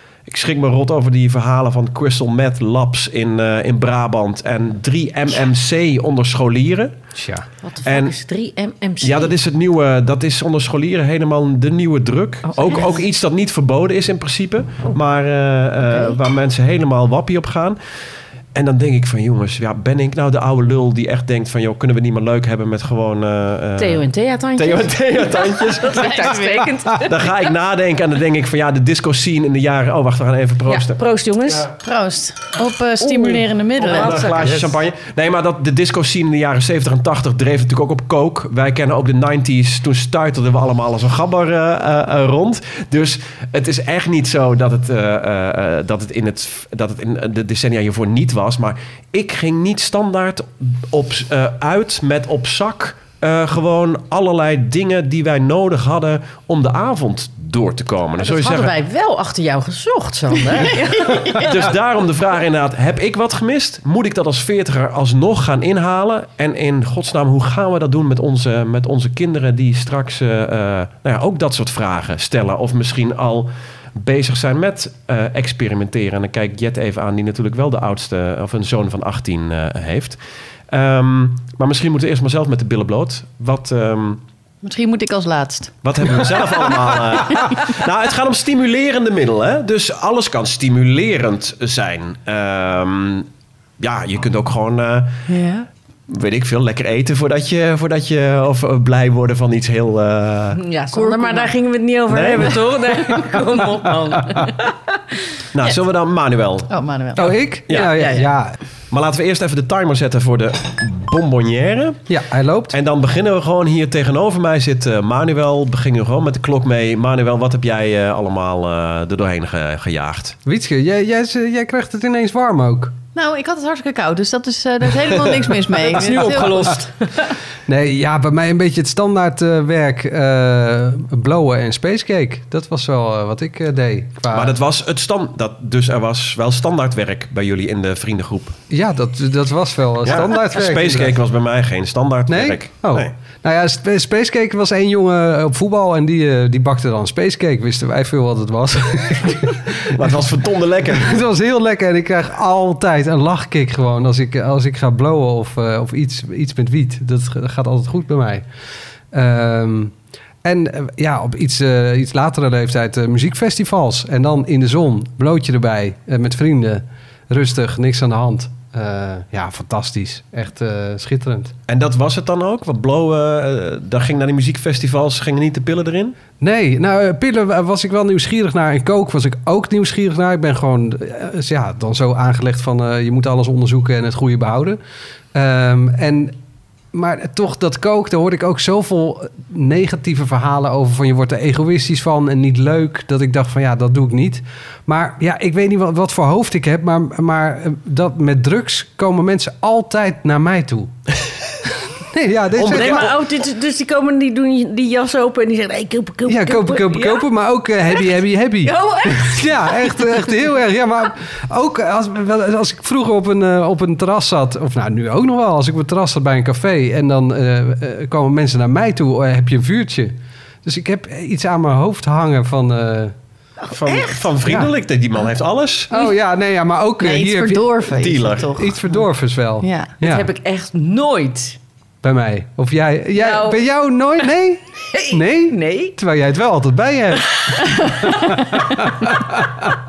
Ik schrik me rot over die verhalen van Crystal Meth Labs in, eh, in Brabant en 3MMC onder scholieren. Tja. Wat de En- fuck is 3MMC? Ja, dat is het nieuwe. Dat is onder scholieren helemaal de nieuwe druk. Oh, ook, ook iets dat niet verboden is in principe. Maar eh, eh, waar mensen helemaal wappie op gaan. En dan denk ik van jongens, ja, ben ik nou de oude lul die echt denkt van joh, kunnen we niet meer leuk hebben met gewoon eh, eh, Theo en Thea tandjes. Theo en Theo tandjes. Dat lijkt uitstekend. Dan ga ik nadenken en dan denk ik van ja, de disco scene in de jaren. Oh, wacht, we gaan even Ja, proosten. proost jongens. Proost. Op eh, stimulerende En Oh. middelen. dan een glaasje champagne. Nee, maar dat, de disco scene in de jaren 70 en 80 dreef natuurlijk ook op coke. Wij kennen ook de 90s. Toen stuiterden we allemaal als een gabber eh, eh, eh, rond. Dus het is echt niet zo dat het, eh, eh, eh, dat het in, het, dat het in eh, de decennia hiervoor niet was. Maar ik ging niet standaard op, eh, uit met op zak. eh, gewoon allerlei dingen die wij nodig hadden om de avond door te komen. Dan zul je Dat hadden zeggen, wij wel achter jou gezocht, Sander. dus daarom de vraag inderdaad, heb ik wat gemist? Moet ik dat als veertiger alsnog gaan inhalen? En in godsnaam, hoe gaan we dat doen met onze, met onze kinderen die straks eh, eh, nou ja, ook dat soort vragen stellen? Of misschien al bezig zijn met eh, experimenteren. En dan kijk ik Jet even aan, die natuurlijk wel de oudste, of een zoon van 18 eh, heeft. Ehm, maar misschien moeten we eerst maar zelf met de billen bloot. Wat, ehm, Misschien moet ik als laatst. wat hebben we zelf allemaal? eh? Nou, het gaat om stimulerende middelen. Hè? Dus alles kan stimulerend zijn. Ehm, ja, je kunt ook gewoon, eh, Ja. weet ik veel, lekker eten voordat je, voordat je of eh, blij worden van iets heel. eh, Ja, Sander, maar daar gingen we het niet over Nee, hebben, toch? Nee, kom op, man. Nou, zullen we dan Manuel? Oh, Manuel. Oh, ik? Ja. ja, ja. Ja, ja. Maar laten we eerst even de timer zetten voor de bonbonnière. Ja, hij loopt. En dan beginnen we gewoon hier tegenover mij zit eh, Manuel. Beginnen we gewoon met de klok mee. Manuel, wat heb jij eh, allemaal eh, er doorheen ge- gejaagd? Wietske, jij, jij, jij krijgt het ineens warm ook. Nou, ik had het hartstikke koud, dus dat is, eh, daar is helemaal niks mis mee. Het is nu opgelost. Nee, ja, bij mij een beetje het standaard eh, werk. eh, blowen en spacecake. Dat was wel eh, wat ik eh, deed. Qua... Maar dat was het stand, dat, dus er was wel standaardwerk bij jullie in de vriendengroep. Ja, dat, dat was wel een standaard werk. Spacecake was bij mij geen standaardwerk. Nee? Oh. Nou ja, sp- Spacecake was één jongen op voetbal en die, eh, die bakte dan Spacecake. Wisten wij veel wat het was. Maar het was verdomde lekker. het was heel lekker en ik krijg altijd een lachkick gewoon als ik, als ik ga blowen of, eh, of iets, iets met wiet. Dat g- dat gaat altijd goed bij mij. Ehm, en eh, ja, op iets, eh, iets latere leeftijd eh, muziekfestivals. En dan in de zon, blootje erbij, eh, met vrienden. Rustig, niks aan de hand. Eh, ja, fantastisch. Echt eh, schitterend. En dat was het dan ook? Want blowen, eh, daar ging naar die muziekfestivals, gingen niet de pillen erin? Nee, nou, eh, pillen wa- was ik wel nieuwsgierig naar. En kook was ik ook nieuwsgierig naar. Ik ben gewoon, eh, is ja, dan zo aangelegd van... eh, je moet alles onderzoeken en het goede behouden. Ehm, en, maar toch, dat kook, daar hoorde ik ook zoveel eh, negatieve verhalen over... van je wordt er egoïstisch van en niet leuk. Dat ik dacht van, ja, dat doe ik niet. Maar ja, ik weet niet wat, wat voor hoofd ik heb... maar, maar eh, dat met drugs komen mensen altijd naar mij toe. nee, ja, dit is echt Nee, waar. maar, oh, dit- dus die komen die doen die jas open en die zeggen: hey, kopen, kopen. Ja, kopen, kopen, Ja. kopen. Maar ook eh, happy, happy, happy. Oh, echt? Ja, echt, echt heel erg. Ja, maar ook als, wel- als ik vroeger op een, eh, op een terras zat, of nou nu ook nog wel, als ik op een terras zat bij een café en dan eh, eh, komen mensen naar mij toe, eh, heb je een vuurtje. Dus ik heb iets aan mijn hoofd hangen van. eh, Van, van vriendelijk, die man heeft alles. oh ja, nee, ja, maar ook eh, Nee, iets hier heb je verdorven is het Dealer. toch? iets verdorvens wel. Ja. Dat heb ik echt nooit. Bij mij. Of jij, jij Nou. bij jou nooit? Nee? Nee? Nee. Terwijl jij het wel altijd bij je hebt.